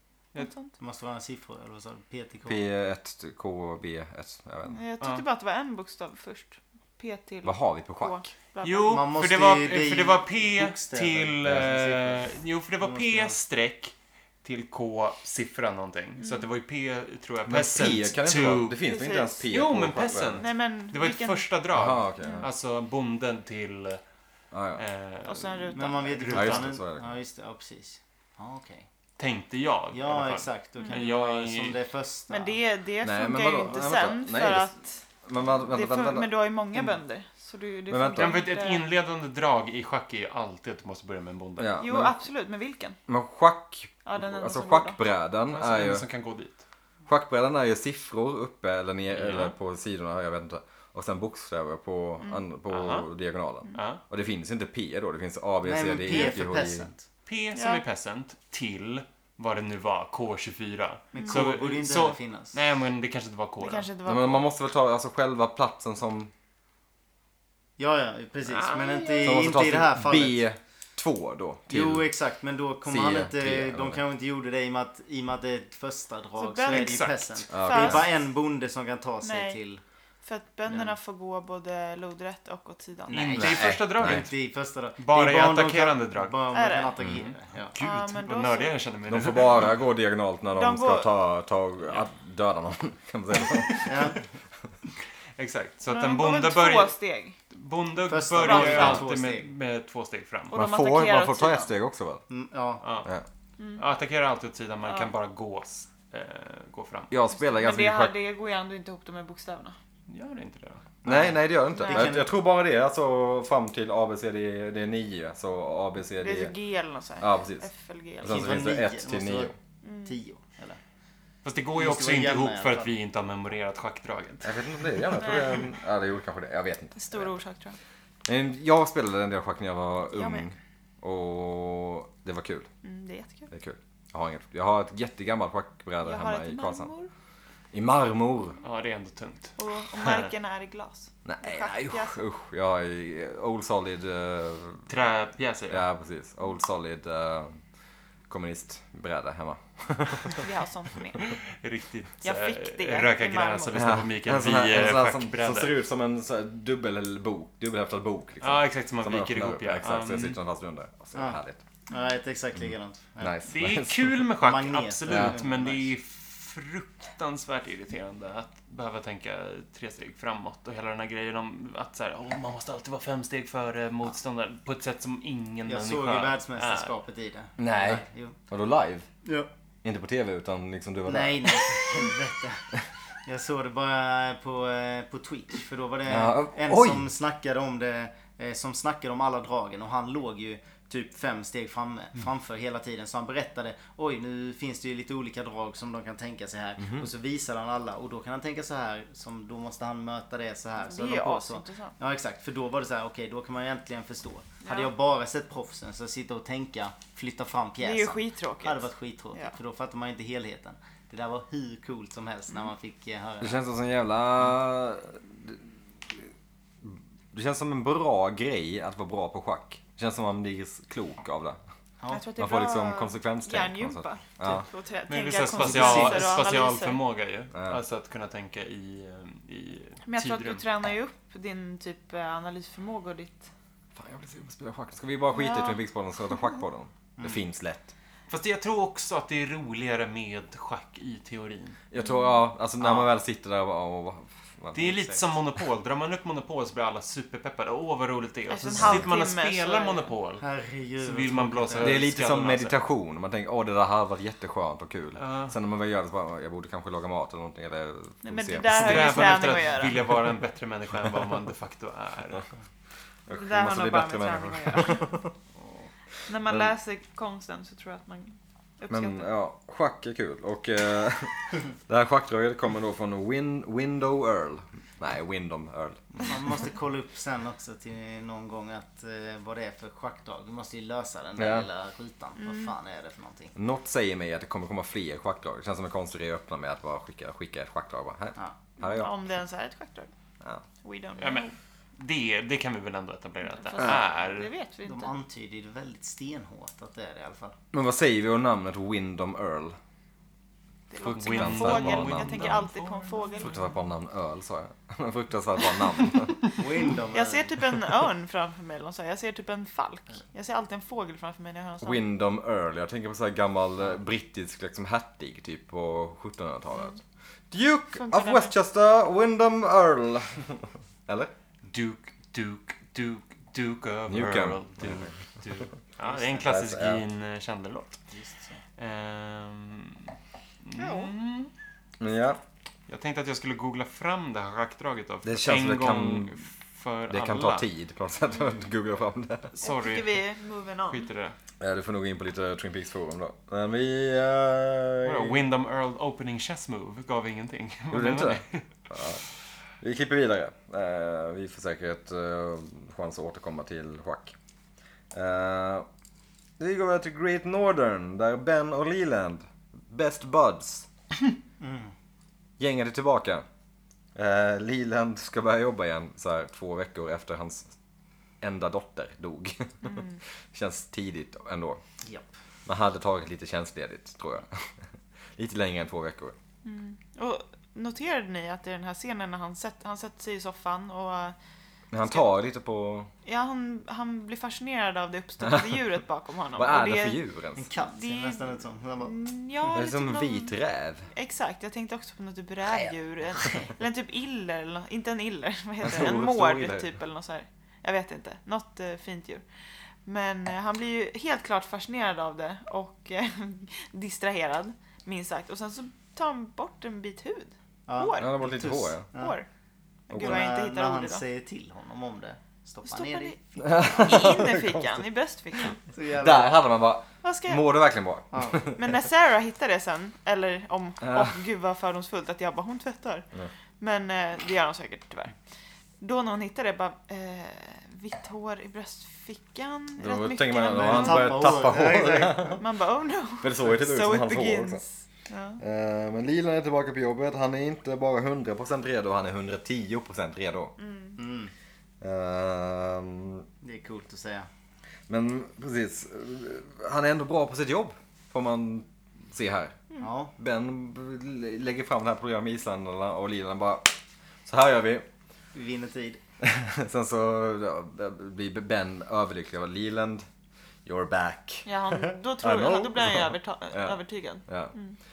Jag- Något sånt. Det måste vara en siffra eller vad sa du? PTK? P1, KB1, jag vet inte. Jag tyckte Ja. bara att det var en bokstav först. P till Vad har vi på K. schack? Bla, bla. Jo, Man för måste det, var, ju- det är för ju det var P bokstäver. till... Det är Eh, som siffror. jo, för det var Man måste P ha- streck till K siffra någonting. Så att det var ju P, tror jag, Men P peasant kan det inte to... vara. Det finns väl inte ens P Jo, på men schackbrädan? peasant. Nej men Det var ett vilken- första drag. Jaha, okej. ja. Alltså bonden till... Eh, Ja, ja. Och sen rutan. Men man vet ju Ja, just det, fortfarande- så är det. Ja, just det. Ja, precis. Ja, okej. Tänkte jag. i alla Ja, fall. exakt. Då kan Mm. Men det jag vara är- som det första. Men det, Nej, det men funkar ju vadå? inte Nej, vänta. sen Nej, för det- att Men vänta, det vänta, fun- vänta. Men vänta. du har ju många bönder. Så du, det Men vänta. funkar Ja, men inte- ett inledande drag i schack är ju alltid att du måste börja med en bonde. Ja, Jo men, absolut, men vilken? men schack, Ja, den enda alltså som går då. schackbrädan Alltså, är den ju, som kan gå dit. schackbrädan är ju siffror uppe eller ner Ja. eller på sidorna, jag vet inte. Och sen bokstäver på, and, på Aha. Mm. diagonalen. Ja. Och det finns ju inte P då, det finns A, B, Nej, C, men D, P E, är F, G, för H, I. peasant. P som Ja. är peasant till vad det nu var, K24. Men K Så- borde inte så- heller finnas. Nej, men det kanske inte var K Det då. kanske inte Nej, var... men man måste väl ta alltså, själva platsen som... Ja, ja, precis. men inte, som måste inte tas i det här till fallet. B2 då. Till, Jo, exakt. Men då kommer C, han D, inte... eller De vad? kanske inte gjorde det i och med att, i och med att det är ett första drag. Så, den- är det ju Exakt. peasant. Ja, Det är okej. bara en bonde som kan ta sig Nej. till... För att bönderna får gå både lodrätt och åt sidan. Nej. Det är första draget. Inte i första drag. Bara Det är i om de attackerande kan, drag. Bara om de Är kan det? attackera. Ja. Gud, Ja, men då vad nördig så. jag känner mig De nu. får bara gå diagonalt när de, De ska går- ta, ta, att döda någon. Kan man säga. Ja. Exakt, så att Men de en går bonde väl börjar... två steg. Bonde Första börjar ju draget. Två alltid med, steg. med två steg fram. Och Man de får, attackerar man får åt ta ett sidan. steg också väl? Mm, ja. Ja. Ja. Attackerar alltid åt sidan, man Mm. Ja. kan bara gå, s- eh, gå fram. Jag spelar Men ganska det, mycket här, schack. det går ju ändå inte ihop de här bokstäverna. Gör det inte det? Nej, nej det gör det inte. Nej. Jag, jag tror bara det. Alltså fram till ABCD, det är 9. Så Det är ABCD... typ G eller något sånt. Ja, precis. FLG Och eller sen något. så Det finns det var 1 till nio, måste 9. vara. Mm. Tio, eller? Fast det går ju Det måste också vara inte jämna ihop i alla för att fall. vi inte har memorerat schackdraget. Jag vet inte om det är jämnt. Jag tror det är- Ja, det gjorde kanske det. Jag vet inte. Stor orsak tror jag. Men jag spelade en del schack när jag var Jag ung. Och det var kul. Mm, det är jättekul. Det är kul. Jag har, inget, jag har ett jättegammalt schackbräde Jag har hemma ett i Karlshamn. marmor I marmor. Ja, det är ändå tungt. och, och markerna är i glas. Nej, Schack, nej usch, jaså. usch. Jag är old solid eh, Träpjäser. Ja, precis. Old Solid. eh, kommunistbräde hemma. Vi har sånt med. Riktigt Jag så här, fick det röka i Malmö. gräs och lyssna på Mikael en sån här, en Wiehe sån här som, som ser schackbräde. ut som en sån här dubbel bok, dubbelhäftad bok. Liksom. Ja, exakt som man Som viker öppnar ihop upp. ja. Exakt, så Mm. jag sitter den fast under. Alltså, Ja. Härligt. Mm. Nej, det är exakt likadant. Ja. Nice. Det är nice. kul med schack, Magnet. absolut. Ja. Men det är fruktansvärt irriterande att behöva tänka tre steg framåt och hela den här grejen om att så här, "Åh, man måste alltid vara fem steg före motståndaren på ett sätt som ingen Jag människa såg ju är. världsmästerskapet i det. Nej. Jo. Vadå live? Ja. Inte på tv utan liksom du var där? Nej, nej. Helvete. Jag såg det bara på, eh, på Twitch. För då var det Ja, en oj. som snackade om det. eh, Som snackade om alla dragen och han låg ju typ fem steg fram, Mm. framför hela tiden. Så han berättade Oj nu finns det ju lite olika drag som de kan tänka sig här. Mhm. Och så visade han alla och då kan han tänka så här. Som, då måste han möta det så här. Det Så är höll ju de på så. asintressant. Ja exakt, för då var det så här, okej då kan man ju äntligen förstå. Hade Ja. jag bara sett proffsen så sitta och tänka, flytta fram Det pjäsen. är ju skittråkigt. hade varit skittråkigt, Ja. för då fattar man ju inte helheten. Det där var hur coolt som helst när man fick eh, höra Det det. känns som en jävla... Det känns som en bra grej att vara bra på schack. Det känns som man blir klok av det. Jag tror att det är Man får bra liksom konsekvenstänk. på något Hjärngympa. sätt. Ja. Typ, och trä- Men tänka vissa konsekvenser special, och analyser. specialförmåga ju. Ja. Alltså att kunna tänka i, eh, i Men jag tror att du tidrum. tränar ju upp din typ eh, analysförmåga och ditt... Fan, jag blir sugen på att spela schack. Ska vi bara skita Ja. i Twin Peaks-podden och starta schackpodden? Mm. Det finns lätt. Fast jag tror också att det är roligare med schack i teorin. Jag tror, ja, alltså när man väl sitter där och bara... åh, vad- vad- Mm. Det är lite som Monopol. Drar man upp Monopol så blir alla superpeppade. Åh, vad roligt det är. Och så Efter Alltså en sitter man och halvtimme så spelar är- Monopol. Herregud. Så vad vill man tråkigt blåsa det Det är. är lite som Skallen, alltså. meditation. Man tänker åh det där här var jätteskönt och kul. Ja. Sen när man väl gör det så bara, jag borde kanske laga mat eller någonting. Eller Nej, men se det på där har ju serie. med Strävan efter träning att att göra. vilja vara en bättre människa än vad man de facto är. Usch, Det vi där har måste nog bli bara med bättre träning människor. att göra. När Men- man läser konsten så tror jag att man uppskattar Men ja, schack är kul. Och eh, det här schackdraget kommer då från Win Window Earl. Nej, Windom Earl. Man måste kolla upp sen också till någon gång att eh, vad det är för schackdrag. Vi måste ju lösa den där Ja. lilla rutan. Mm. Vad fan är det för någonting? Något säger mig att det kommer komma fler schackdrag. Det känns som en konstig grej att öppna med att bara skicka, skicka ett schackdrag. Bara, här, Ja. här är jag. Om det ens är ett schackdrag. Ja. We don't know. Ja, men det, det kan vi väl ändå etablera att det Fast Det är. vet vi De inte. antyder ju väldigt stenhårt att det är det i alla fall. Men vad säger vi om namnet Windom Earl? Det låter som en Fruktansvärt bra fågel. namn. Jag tänker alltid på en fågel. Fruktansvärt bra namn Earl sa jag. Fruktansvärt bra namn. Windom. Jag ser typ en örn framför mig eller något så här. Jag ser typ en falk. Jag ser alltid en fågel framför mig när jag hör en sån. Windom Earl. Jag tänker på så här gammal eh, brittisk liksom hertig typ på 1700-talet. Duke Funkar of det? Westchester, Windom Earl. Eller? Duke, Duke, Duke, Duke of Newcomb. Earl. Duke, Duke. Ja, det är en klassisk Ja. Gene Chandler-låt. Just så. Ehm, Ja. mm. Men ja, Jag tänkte att jag skulle googla fram det här schackdraget då. Det känns en som det kan- gång för det alla. kan ta tid på något sätt att googla fram det. Jag tycker Sorry, vi är moving on. skit i det. Ja, Eh, du får nog in på lite Twin Peaks forum då. Men vi... Vadå, Eh, Windom Earl opening chess move gav ingenting. Gjorde det inte det? Ja. Vi klipper vidare. Eh, vi får säkert eh, chans att återkomma till schack. Eh, vi går vidare till Great Northern där Ben och Leland, Best Buds, gänget är tillbaka. Eh, Leland ska börja jobba igen så här, två veckor efter hans enda dotter dog. Känns tidigt ändå. Japp. Man hade tagit lite tjänstledigt tror jag. lite längre än två veckor. Och noterade ni att i den här scenen när han, sätt, han sätter sig i soffan och eh, Men han tar lite på... ja, han, han blir fascinerad av det uppstoppade djuret bakom honom. Vad är Och det för djur En ens? katt ser Det- nästan ut som. Den bara- Mm, Det Ja, är det som en vit räv. Exakt, jag tänkte också på något typ rävdjur. En, eller en typ iller, eller nå- inte en iller, vad heter Stor- det? En stor mård iller. typ eller något så här. Jag vet inte, något eh, fint djur. Men eh, han blir ju helt klart fascinerad av det och eh, distraherad, minst sagt. Och sen så tar han bort en bit hud. Ja. Han Hår. har varit lite Tuss. hår ja. Ja. Hår. Och Gud vad jag när, inte när hittar ord han idag. säger till honom om det. Stoppar, Stoppa ner det. i, i innerfickan, i bröstfickan. i- Så jävla- Där hade man bara, Vad ska jag? mår du verkligen bra? Ja. Men när Sarah hittar det sen, eller om, Ja. åh gud vad fördomsfullt att jag bara, hon tvättar. Men eh, det gör hon säkert tyvärr. Då när hon hittar det, bara, eh, vitt hår i bröstfickan, Då rätt tänker mycket. man, ändå. "Ja, han börjar Tappar tappa hår. Ja, exakt. hår. Man bara, oh no. Men det såg ju till ut So som it hans hår också. begins. Ja. Eh, Men Lilan är tillbaka på jobbet. Han är inte bara 100% redo, han är 110% redo. Eh, Mm. Ehm, Det är coolt att säga. Men precis, han är ändå bra på sitt jobb. Får man se här. Ja. Ben b- lägger fram det här problemet med isländarna och Lilan bara så här gör vi. Vi vinner tid. Sen så ja, blir Ben överlycklig över Leland. You're back. Ja, han, då, I tror know. jag, då blir han ju överta- Ja. övertygad. Ja.